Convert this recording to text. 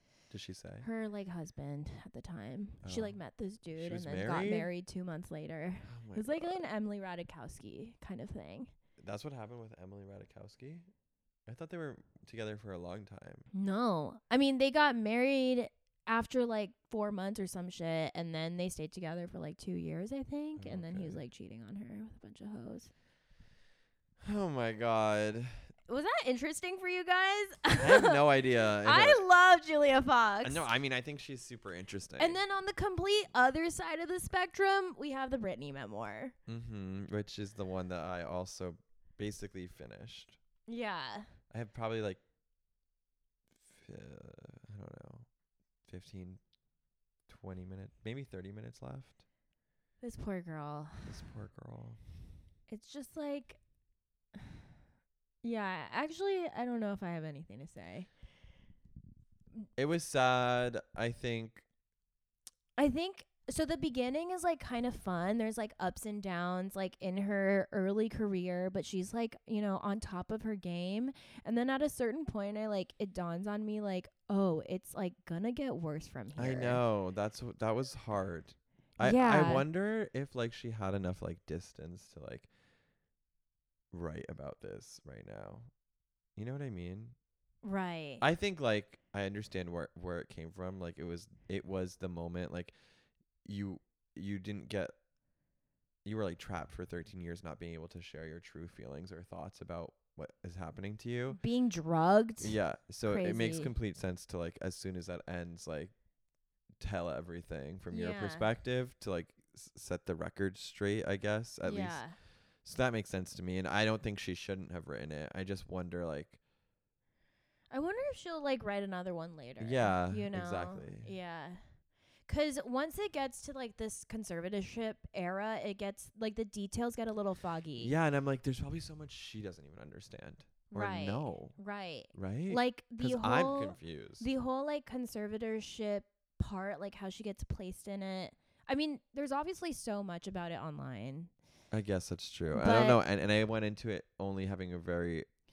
Did she say? Her like husband at the time. She like Oh. met this dude and was then got married? married two months later. Oh my It was like God. an Emily Radikowski kind of thing. That's what happened with Emily Radikowski. I thought they were together for a long time. No. I mean they got married after like four months or some shit and then they stayed together for like two years, I think. Oh, and then he was okay. like cheating on her with a bunch of hoes. Oh my god. Was that interesting for you guys? I have no idea. if I it- love Julia Uh, Fox. No, I mean I think she's super interesting. And then on the complete other side of the spectrum, we have the Britney memoir. mm-hmm, which is the one that I also basically finished. Yeah. I have probably like fi- I don't know, 15 20 minutes, maybe 30 minutes left. This poor girl. This poor girl. It's just like Yeah, actually I don't know if I have anything to say. It was sad. I think I think so the beginning is like kind of fun. There's like ups and downs like in her early career, but she's like, you know, on top of her game. And then at a certain point I like it dawns on me like, "Oh, it's like gonna get worse from here." I know that's w- that was hard. I Yeah. I wonder if like she had enough like distance to like write about this right now. You know what I mean? Right. I think like I understand where where it came from. Like it was it was the moment like you you didn't get you were like trapped for 13 years not being able to share your true feelings or thoughts about what is happening to you. being drugged. Yeah. So it- it makes Crazy. complete sense to like as soon as that ends, like tell everything from your Yeah. perspective to like s- set the record straight, I guess, at least So that makes sense to me. And I don't think she shouldn't have written it. I just wonder, like, I wonder if she'll like write another one later. Yeah, You know? exactly. Yeah. Cause once it gets to like this conservatorship era, it gets like the details get a little foggy. yeah. And I'm like, there's probably so much she doesn't even understand or Right. know, Right. right? Like the because whole I'm confused. the whole like conservatorship part, like how she gets placed in it. I mean, there's obviously so much about it online. I guess that's true. I don't But- know. And, and I went into it only having a very